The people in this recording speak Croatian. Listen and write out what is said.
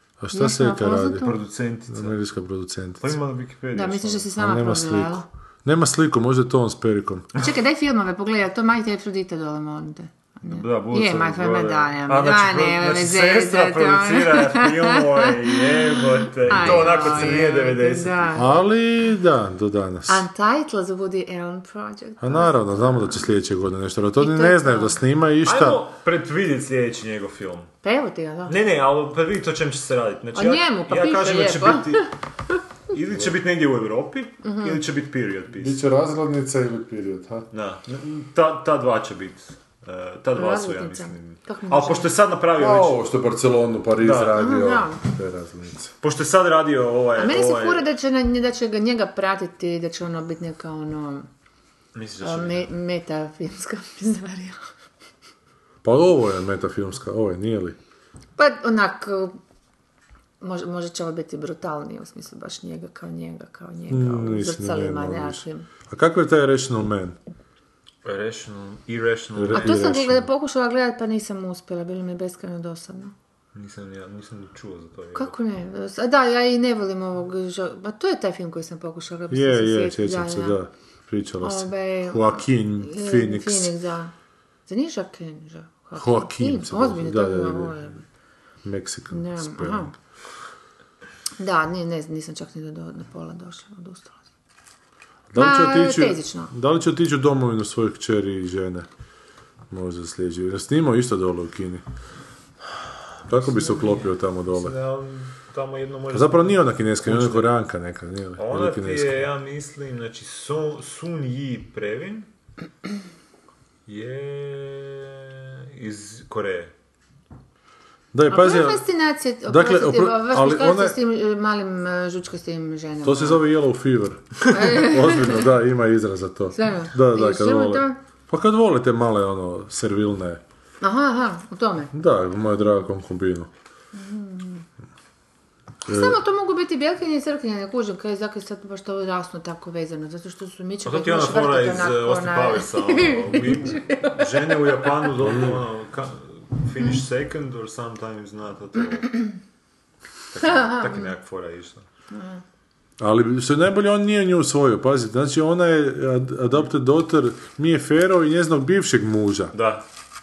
A šta se Jesam upoznata? radi? Producentica. Američka Pa producentica. ima na Wikipediji. Da, misliš da si sama Ali nema probila, jel? sliku. Nema sliku, možda je to on s perikom. Čekaj, daj filmove, pogledaj, to Majte i Afrodita dole, molim te. Da, budu Je, se my friend, odgovore. da, nema, A, da, znači, pro- nema znači, veze, sestra da, to- producira filmove, jebote. I to Aj, onako joj, crnije joj, 90. Da. Ali da, do danas. Untitled Woody Allen Project. A naravno, znamo da će sljedeće godine nešto raditi. I Oni to je ne znaju to. da snima i Ajmo šta. predvidjeti sljedeći njegov film. Pa evo ti ga, da. Ne, ne, ali pa vidite o čem će se raditi. Znači, O njemu, pa ja piše kažem da će lijepo. Mhm. biti... Ili će biti negdje u Europi, ili će biti period piece. razglednica ili period, ha? Da, ta, ta dva će biti. E, ta dva su, ja Razglednica. mislim. Kako mi Ali može? pošto je sad napravio A već, ovo što je Barcelonu, Pariz Da. radio, Aha, to je razglednica. pošto je sad radio ovaj... A meni se ovaj- fura da će, na- da će ga njega pratiti, da će ono biti neka ono Misliš da a, će biti? me, metafilmska pizdarija. Pa ovo je metafilmska, ovo je, nije li? Pa onak, možda, možda će ovo biti brutalnije, u smislu baš njega kao njega, kao njega, Mm, u mislim da zrcalima nema više. nekakvim. A kako je taj Rational Man? Rational, irrational, A to sam gleda, pokušala gledati pa nisam uspjela, bilo mi je beskrajno dosadno. nisam, ja, nisam čuo za to. jebote. Kako ne? A da, ja i ne volim ovog... ža- Pa to je taj film koji sam pokušala gledati. Je, sam se je, sjetila, sjećam se, da. da. Pričala si. Ovaj, Joaquin E, Phoenix. da. Za nije Joaquin, Joaquin. Joaquin. se zove. Ozbiljno, da, da, da, da, ovo da. je- Mexican Ne, spelling. aha. Da, ne, ne, nisam čak ni do, do, do pola došla, odustala sam. Da li će Ma, otići, tezično. da li će otići u domovinu svojih kćeri i žene? Možda sljedeći. Jer snimao isto dole u Kini. Kako bi se uklopio tamo dole? Pa Ja, tamo jedno može... Zapravo nije ona kineska, nije ona koranka neka, nije li? Pa Ona Ili ti kineska. je, ja mislim, znači Sun, Sun Yi Previn je iz Koreje. Da, i A pazi, koja je fascinacija, Dakle, dakle, oprostite, opro- ali vas ona je- s tim e, malim e, žučkastim ženama? to se zove yellow fever. Ozbiljno, da, ima izraz za to. E. Stvarno? Da, da, I kad čemu vole. to? Pa kad vole te male, ono, servilne, Aha, aha, u tome. da, moja draga konkubinu. Samo to mogu biti bjelkinje i crkinje, ne kužim, kaj zakaj sad baš to rasno tako vezano, zato što su miče Pa to ti je ona fora iz eh, Austin Powersa, ono, we- žene u Japanu Mm. dobro, ono, ka- finish second or sometimes not at all. Taki- Taki nekak fora je išla. Ali što je najbolje, on nije nju usvojio, pazite, znači ona je ad- adopted daughter Mije Fero i njezinog bivšeg muža. Da.